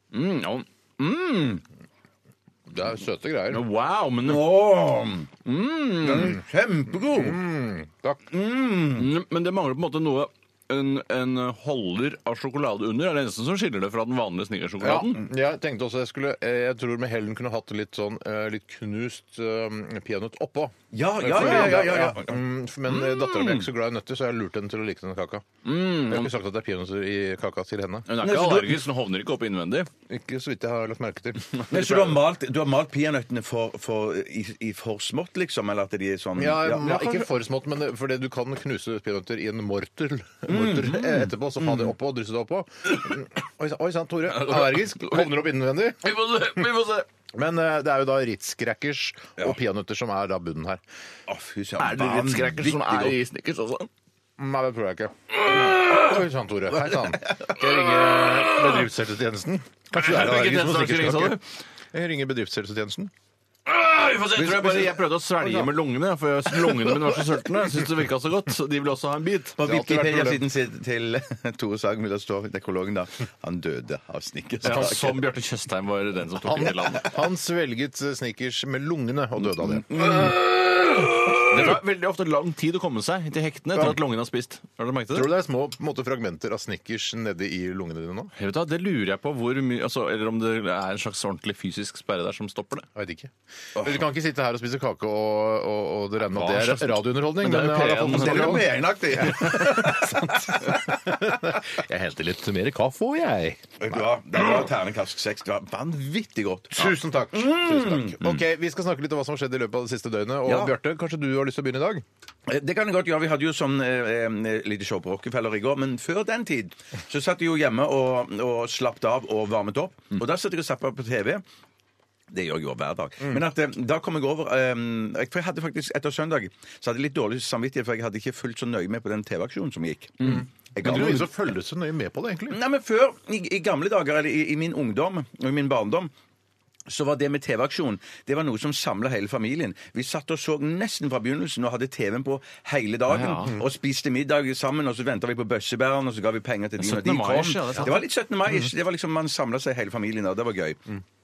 Mm, ja. Det er søte greier. Men Wow, men, Åh, Den er kjempegod! Takk. men det mangler på en måte noe en, en holder av sjokolade under er det eneste som skiller det fra den vanlige Ja, snickersjokoladen. jeg tenkte også jeg skulle eh, Jeg tror med hellen kunne hatt litt sånn eh, litt knust eh, peanøtt oppå. Ja, ja, Fordi- ja, ja, ja, ja. Mm, Men mm. dattera mi er ikke så glad i nøtter, så jeg har lurt henne til å like den kaka. Jeg har ikke sagt at det er peanøtter i kaka til henne. Hun er Nei, ikke så du- allergisk, så den hovner ikke opp innvendig. Ikke så vidt jeg har lagt merke til. Men så du har malt, du har malt peanøttene for, for, i, i for smått, liksom? Eller at de er sånn Ja, ja. ma- Ikke for smått, men det- fordi du kan knuse peanøtter i en mortel, mortel eh, etterpå. Så ha det oppå og drysse det oppå. Mm. Oi sann, oi sann, Tore. Allergisk. Hovner opp innvendig. Vi får se! Vi får se. Men eh, det er jo da Ritz Crackers og peanøtter som er da bunnen her. Å, fy Er det søren. litt skrekker som er vanvittig i snickers også? Mm, Nei, det tror jeg ikke. Oi sann, Tore. Hei sann. Mm. Skal jeg ringe bedriftshelsetjenesten? Kanskje det er Hvilken allergisk mot tjeneste skal jeg ringe, sa du? snickerskake. Jeg ringer bedriftshelsetjenesten. Vi får se. Jeg tror jeg bare jeg prøvde å svelge med lungene, for jeg- lungene mine var så sultne. Jeg synes det virka så godt. så De ville også ha en bit. På Det har alltid vært Wikipedia-siden sin- til Tore Sagemiller står nekologen da Han døde av Ja, snickerskake. som Bjarte Tjøstheim var den som tok Han, det landet. han svelget eh, Snickers med lungene og døde av det. Det tar veldig ofte lang tid å komme seg til hektene etter at lungene har spist. Har dere merket det? Tror du det er små på en måte, fragmenter av Snickers nedi i lungene dine nå? Jeg vet da, det lurer jeg på hvor mye altså, Eller om det er en slags ordentlig fysisk sperre der som stopper det. Jeg vet ikke. Men Du kan ikke sitte her og spise kake og, og, og det regner med Hva at det slags- er radiounderholdning. Men det er jo men jeg har i P1 hvert fall fått Det er jo kontroll. megenaktig! Jeg henter litt mer kaffe, og jeg. Vet du hva? Det var ternekast seks. Det var vanvittig godt. Tusen takk. Ok, Vi skal snakke litt om hva som har skjedd i løpet av det siste døgnet. Og Ja. Bjarte, kanskje du har lyst til å begynne i dag? Eh, Det kan jeg godt gjøre. Vi hadde jo sånn eh, eh, lite show på Rockefeller i går, men før den tid så satt jeg jo hjemme og, og slappet av og varmet opp. Mm. Og da satt jeg og zappa på TV. Det gjør jeg jo hver dag. Mm. Men at, eh, da kom jeg over eh, For jeg hadde faktisk etter søndag så hadde jeg litt dårlig samvittighet, for jeg hadde ikke fulgt så nøye med på den TV-aksjonen som gikk. Jeg ga Mm. Du meg- viser å følge så nøye med på det, egentlig. Nei, men før, i, i gamle dager, eller i, i min ungdom og i min barndom, så var det med TV-aksjon det var noe som samla hele familien. Vi satt og så nesten fra begynnelsen og hadde TV-en på hele dagen. Og spiste middag sammen, og så venta vi på bøssebæren, og så ga vi penger til de når 17. de mai, kom. ja, det er sant. Det var litt 17. mai. Mhm. Det var liksom, Man samla seg hele familien, og det var gøy. Mm.